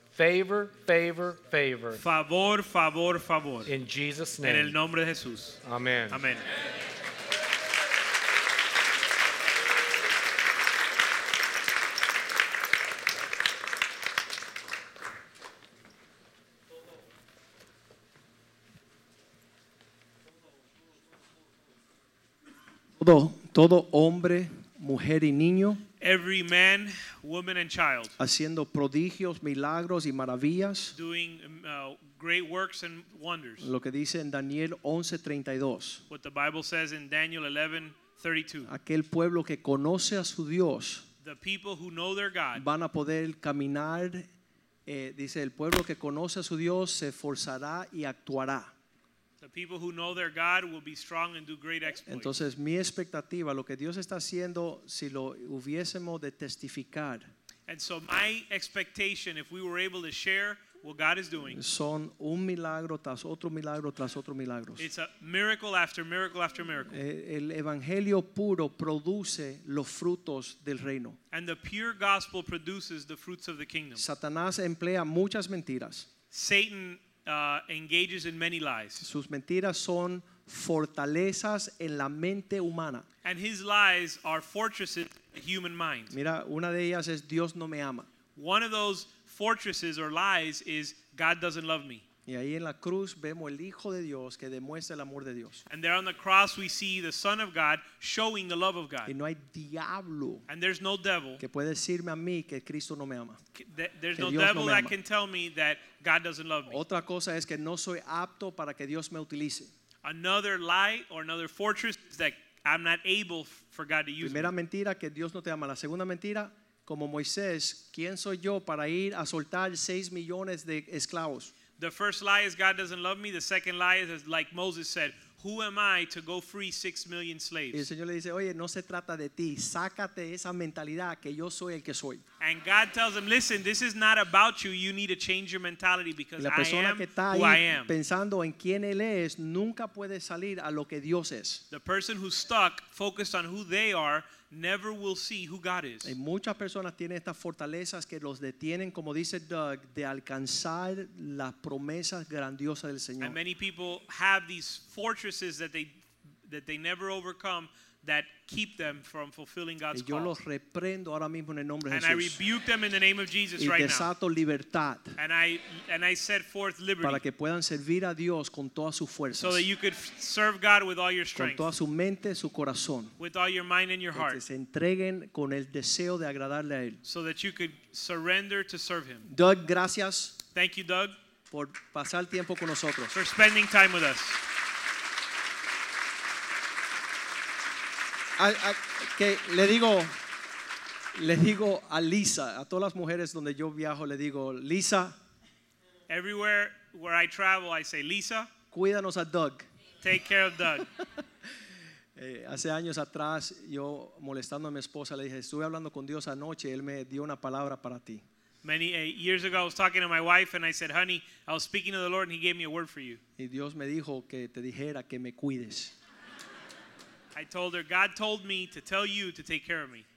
Favor, favor, favor. Favor, favor, favor. In Jesus' En el name. nombre de Jesús. Amen. Amén. Todo, todo hombre, mujer y niño Every man, woman and child haciendo prodigios, milagros y maravillas. doing uh, great works and wonders. Lo que dice en Daniel 11:32. what the Bible says in Daniel 11:32. 32. Aquel pueblo que conoce a su Dios The people who know their God van a poder caminar. eh, dice, el pueblo que conoce a su Dios se esforzará y actuará. The people who know their God will be strong and do great exploits. Entonces mi expectativa, lo que Dios está haciendo, si lo hubiésemos de testificar, and so my expectation, if we were able to share what God is doing, son un milagro tras otro milagro tras otro milagro. it's a miracle after miracle after miracle. Eh, El evangelio puro produce los frutos del reino. And the pure gospel produces the fruits of the kingdom. Satanás emplea muchas mentiras. Satan uh, engages in many lies, Sus mentiras son fortalezas en la mente humana. and his lies are fortresses in the human mind. Mira, una de ellas es Dios no me ama. One of those fortresses or lies is God doesn't love me. Y ahí en la cruz vemos el Hijo de Dios que demuestra el amor de Dios. And there on the cross we see the Son of God showing the love of Y God. no hay diablo And there's no devil, que puede decirme a mí que Cristo no me ama. th- there's que no Dios no devil me that ama. can tell me that God doesn't love me. Otra cosa es que no soy apto para que Dios me utilice. Another lie or another fortress is that I'm not able f- for God to use me. Primera mentira, que Dios no te ama. La segunda mentira, como Moisés, ¿quién soy yo para ir a soltar 6 millones de esclavos? The first lie is God doesn't love me. The second lie is, is like Moses said, Who am I to go free six Y million el slaves? Señor le dice, oye, no se trata de ti, sácate esa mentalidad que yo soy el que soy. And God tells him, Listen, this is not about you. You need to change your mentality Y because la I persona am que está who I ahí am. pensando en quién Él es, nunca puede salir a lo que Dios es. The person who's stuck, focused on who they are, never will see who God is. Y muchas personas tienen estas fortalezas que los detienen, como dice Doug, de alcanzar las promesas grandiosas del Señor. And many people have these fortresses that they that they never overcome that keep them from fulfilling God's Y yo call. los reprendo ahora mismo en el nombre de And I Jesús. rebuke them in the name of Jesus Y right now. desato libertad And I and I set forth para liberty que puedan servir a Dios con todas sus so fuerzas, that you could f- serve God with all your con strength, toda su mente, su corazón, with all your mind and your que heart, se entreguen con el deseo de agradarle a Él. so that you could surrender to serve him. Doug, gracias Thank you, Doug, por pasar tiempo con nosotros. for spending time with us. A- a- Ah, que le digo, le digo a Lisa, a todas las mujeres donde yo viajo, le digo, Lisa, Everywhere where I travel, I say, Lisa, cuídanos a Doug. take care of Doug. Eh, hace años atrás, yo molestando a mi esposa, le dije, estuve hablando con Dios anoche, Él me dio una palabra para ti. Many uh, years ago, I was talking to my wife, and I said, "Honey, I was speaking to the Lord, and He gave me a word for you." Y Dios me dijo que te dijera que me cuides. I told her, "God told me to tell you to take care of me,"